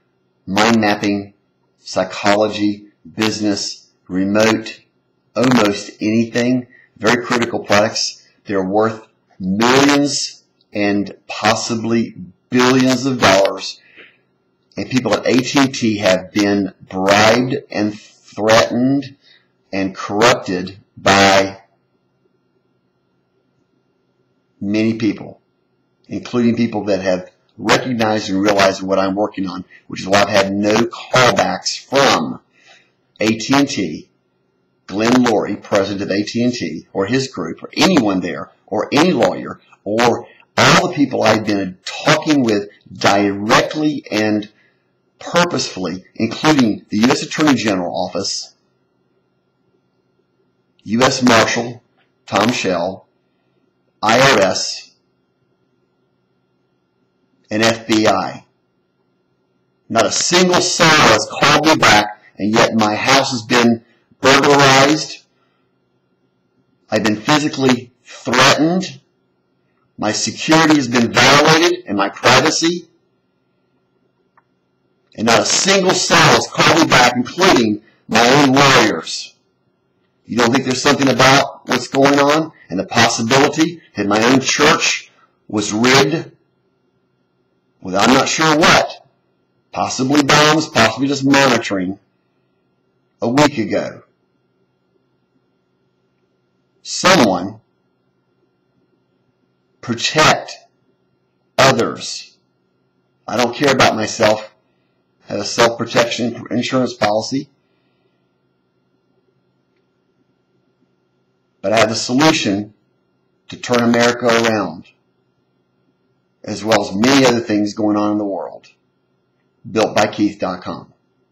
mind mapping, psychology, business, remote, almost anything. Very critical products. They're worth millions and possibly billions of dollars and people at AT&T have been bribed and threatened and corrupted by many people, including people that have recognized and realized what I'm working on, which is why I've had no callbacks from AT&T, Glenn Lurie, president of AT&T, or his group, or anyone there, or any lawyer, or all the people I've been talking with directly and purposefully, including the U.S. Attorney General Office, U.S. Marshal Tom Shell, IRS, and FBI. Not a single soul has called me back, and yet my house has been burglarized. I've been physically threatened. My security has been violated and my privacy and not a single soul has called me back, including my own lawyers. You don't think there's something about what's going on and the possibility that my own church was rigged with I'm not sure what, possibly bombs, possibly just monitoring a week ago. Someone protect others. I don't care about myself had a self-protection insurance policy. But I have a solution to turn America around, as well as many other things going on in the world. Built by BuiltByKeith.com.